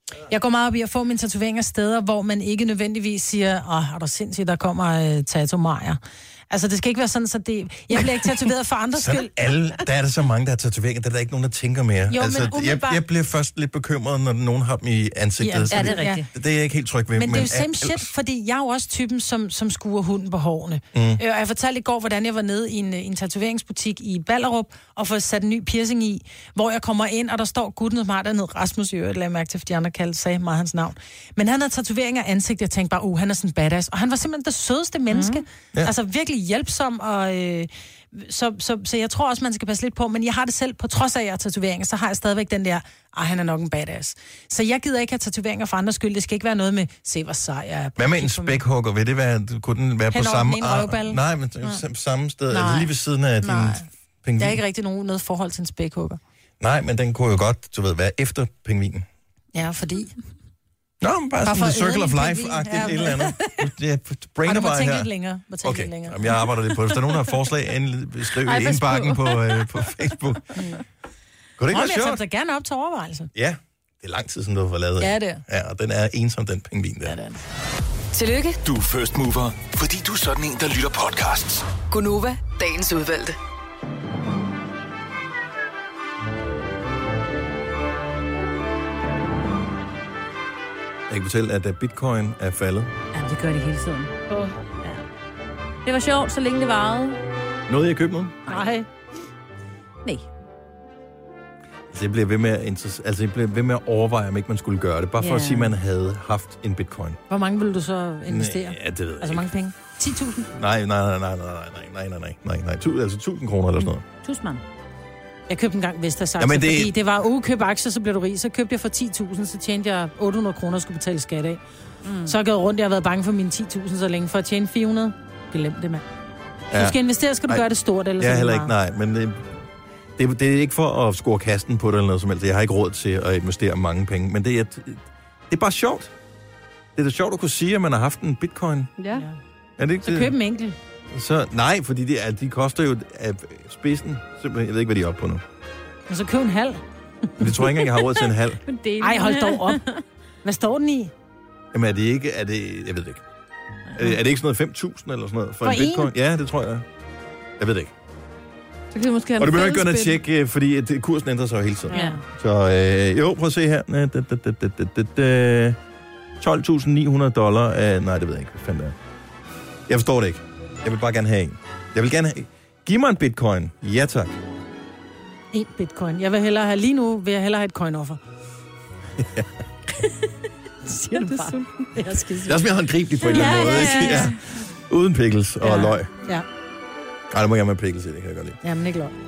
Jeg går meget op i at få mine tatoveringer steder, hvor man ikke nødvendigvis siger, åh, er du sindssygt, der kommer øh, tatomager. Altså, det skal ikke være sådan, så det... Jeg bliver ikke tatoveret for andres Sådan skyld. alle, der er der så mange, der har tatoveringer, der er der ikke nogen, der tænker mere. Altså, Jo, men jeg, umiddelbart- jeg bliver først lidt bekymret, når nogen har dem i ansigtet. Ja, så ja, det er rigtigt. Det, det er jeg ikke helt tryg ved. Men, men det er jo same al- shit, fordi jeg er jo også typen, som, som skuer hunden på hårene. Mm. Mm. Øh, og jeg fortalte i går, hvordan jeg var nede i en, øh, en tatoveringsbutik i Ballerup, og får sat en ny piercing i, hvor jeg kommer ind, og der står gutten, som har dernede, Rasmus i øvrigt, lagde jeg mærke til, fordi andre kaldte, sagde meget hans navn. Men han havde tatoveringer af ansigt, jeg tænkte bare, uh, han er sådan badass. Og han var simpelthen det sødeste menneske. Mm. Ja. Ja. Altså virkelig hjælpsom, og... Øh, så, så, så jeg tror også, man skal passe lidt på, men jeg har det selv, på trods af, at jeg har tatoveringer, så har jeg stadigvæk den der, ah, han er nok en badass. Så jeg gider ikke have tatoveringer for andres skyld. Det skal ikke være noget med, se hvor sej jeg er. Hvad med en Kig på mig. spækhugger? Vil det være, kunne den være Hen på over samme... den ene ar- røvballe? Nej, men sam- samme sted, altså Nej. lige ved siden af din Nej. pingvin. Der er ikke rigtig nogen, noget forhold til en spækhugger. Nej, men den kunne jo godt, du ved, være efter pingvinen. Ja, fordi... Nå, men bare, Bare bare for sådan en at æde circle of en pingvin. life-agtigt Ja, et eller men- andet. Jeg Ej, brainer du må bare tænke her. lidt længere. Må tænke Okay, lidt længere. Jamen, jeg arbejder lidt på det. Hvis der er nogen, der har forslag, endelig skriv i Ej, pas på. indbakken på, øh, på Facebook. Kunne det ikke Nå, men være jeg tager sjovt? dig gerne op til overvejelse. Ja, det er lang tid siden, du har fået lavet Ja, en. det er. Ja, og den er ensom, den pingvin der. Tillykke, Du er first mover, fordi du er sådan en, der lytter podcasts. Gunova, dagens udvalgte. Jeg kan fortælle, at øh, bitcoin er faldet. Jamen, det gør det hele tiden. Oh. Ja. Det var sjovt, så længe det varede. Noget, jeg købte nu? Nej. Nej. Altså, jeg bliver ved med at, interess- altså, jeg bliver ved med at overveje, om ikke man skulle gøre det. Bare for Ja. at sige, at man havde haft en bitcoin. Hvor mange vil du så investere? Nej, ja, det ved jeg Altså, mange penge? 10.000? Nej, nej, nej, nej, nej, nej, nej, nej, nej, nej, nej. Tu- altså 1000 kroner eller sådan noget. Tusmand. Jeg købte engang Vestas aktier, Jamen, det- det... fordi det var ukøb aktier, så blev du rig. Så købte jeg for 10.000, så tjente jeg 800 kroner og skulle betale skat af. Mm. Så har jeg gået rundt, jeg har været bange for mine 10.000 så længe for at tjene 400. Glem det, mand. Ja. Du skal investere, skal du Nej. gøre det stort, eller Jeg er heller ikke, nej, men det, Det, det er ikke for at score kasten på det eller noget som helst. Jeg har ikke råd til at investere mange penge. Men det er, det er bare sjovt. Det er da sjovt at kunne sige, at man har haft en bitcoin. Ja. Er det ikke Så det? køb en enkelt. Så, nej, fordi de, er- de koster jo af spidsen. Simpelthen, jeg ved ikke, hvad de er oppe på nu. Og så køb en halv. Men det tror jeg ikke engang, jeg har råd til en halv. Ej, hold dog op. Hvad står den i? Jamen er det ikke, er det, jeg ved det ikke. Er det, er det ikke sådan noget 5.000 eller sådan noget? For, For en bitcoin? en? Ja, det tror jeg. Jeg ved det ikke. Så kan vi måske have Og du en behøver ikke gøre noget fælles spil. tjek, øh, fordi at øh, kursen ændrer sig jo hele tiden. Ja. Så øh, jo, prøv at se her. Næ, da, da, da, da, da, da. 12.900 dollar. Af, nej, det ved jeg ikke. Hvad fanden det er. Jeg forstår det ikke. Jeg vil bare gerne have en. Jeg vil gerne have... Giv mig en bitcoin. Ja tak. En bitcoin. Jeg vil hellere have, lige nu vil jeg hellere have et coin-offer. Siger du bare. Jeg er Det er også skidt. mere håndgribeligt på en eller anden Ja, måde. ja, Ikke? ja, ja. Uden pickles og Ja. løg. Ja, Nej, det må jeg med pickles i, det kan jeg godt lide. jamen ikke lov.